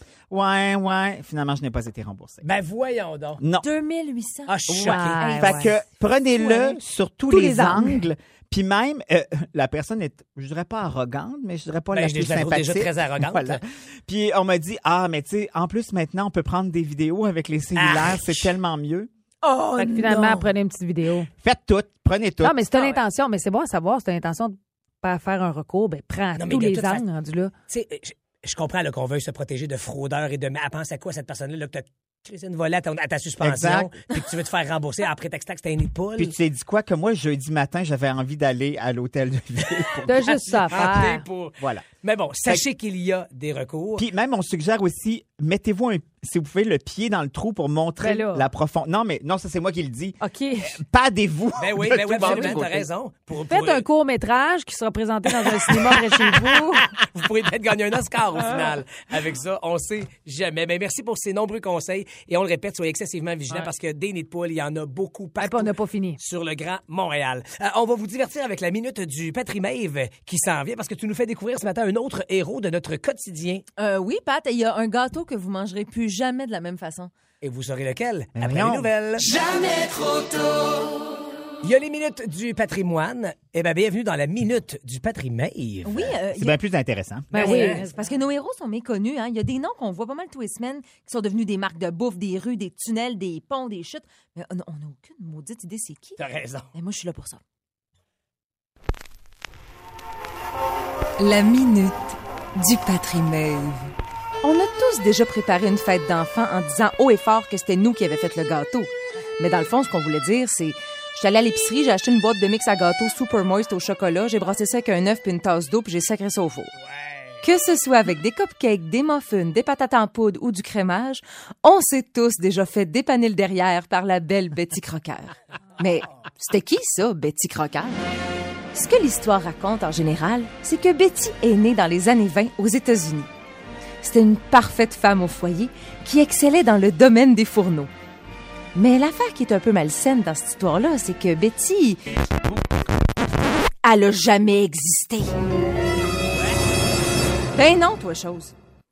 Ouais, ouais. Finalement, je n'ai pas été remboursé. Ben voyons donc. Non. 2800. Ah, je suis Ouais. choqué. Ah, fait ouais. que prenez-le Ouais. sur tous, Tous les, les angles. angles. Puis même, euh, la personne est, je dirais pas arrogante, mais je dirais pas Ben, la je plus la trouve déjà sympathique. très arrogante. Voilà. Puis on m'a dit, ah, mais tu sais, en plus maintenant, on peut prendre des vidéos avec les cellulaires, Arc. c'est tellement mieux. Oh Fait que finalement, non. prenez une petite vidéo. Faites tout, prenez tout. Non, mais c'est Ah une ouais. intention, mais c'est bon à savoir, c'est une intention de pas faire un recours, ben prends Non, mais tous de les toute angles rendus là. Tu sais, je, je comprends là, qu'on veuille se protéger de fraudeurs et de. Mais elle pense à quoi cette personne-là là, que t'as crissé une volée à, ton- à ta suspension, Exact. puis que tu veux te faire rembourser en prétextant que c'était un nid de poule? Puis tu t'es dit quoi que moi, jeudi matin, j'avais envie d'aller à l'hôtel de ville. pour- T'as juste ça à Appelé faire. Ah, pour- voilà. Mais bon, sachez qu'il y a des recours. Puis même, on suggère aussi, mettez-vous, un, si vous pouvez, le pied dans le trou pour montrer Ben là. Ah. la profondeur. Non, mais non, ça, c'est moi qui le dis. OK. Faites Padez-vous. Ben oui, de ben tout oui, bord absolument, du t'as côté. raison. Pour, pour- un court-métrage qui sera présenté dans un cinéma près de chez vous. Vous pourrez peut-être gagner un Oscar au Ah. final. Avec ça, on sait jamais. Mais merci pour ces nombreux conseils. Et on le répète, soyez excessivement vigilants parce que des nids de poules, il y en a beaucoup Ben, Et puis, partout. on n'a pas fini. sur le Grand Montréal. Euh, on va vous divertir avec la minute du Patrimave qui s'en vient parce que tu nous fais découvrir ce matin un autre héros de notre quotidien. Euh, oui, Pat, il y a un gâteau que vous mangerez plus jamais de la même façon. Et vous saurez lequel Ben après voyons. les nouvelles. Jamais trop tôt. Il y a les minutes du patrimoine. Eh bien, bienvenue dans la minute du Patrimave. Oui, euh, il C'est y a- bien plus intéressant. Ben Ben oui. oui, c'est parce que nos héros sont méconnus. hein. Il y a des noms qu'on voit pas mal tous les semaines qui sont devenus des marques de bouffe, des rues, des tunnels, des ponts, des chutes. Mais on on n'a aucune maudite idée c'est qui. T'as raison. Mais moi, je suis là pour ça. La minute du patrimoine. On a tous déjà préparé une fête d'enfants en disant haut et fort que c'était nous qui avions fait le gâteau. Mais dans le fond, ce qu'on voulait dire, c'est je suis allée à l'épicerie, j'ai acheté une boîte de mix à gâteau super moist au chocolat, j'ai brassé ça avec un œuf puis une tasse d'eau puis j'ai sacré ça au four. Que ce soit avec des cupcakes, des muffins, des patates en poudre ou du crémage, on s'est tous déjà fait dépanner le derrière par la belle Betty Crocker. Mais c'était qui ça, Betty Crocker? Ce que l'histoire raconte en général, c'est que Betty est née dans les années 20 aux États-Unis. C'était une parfaite femme au foyer qui excellait dans le domaine des fourneaux. Mais l'affaire qui est un peu malsaine dans cette histoire-là, c'est que Betty... Elle a jamais existé. Ben non, toi, chose.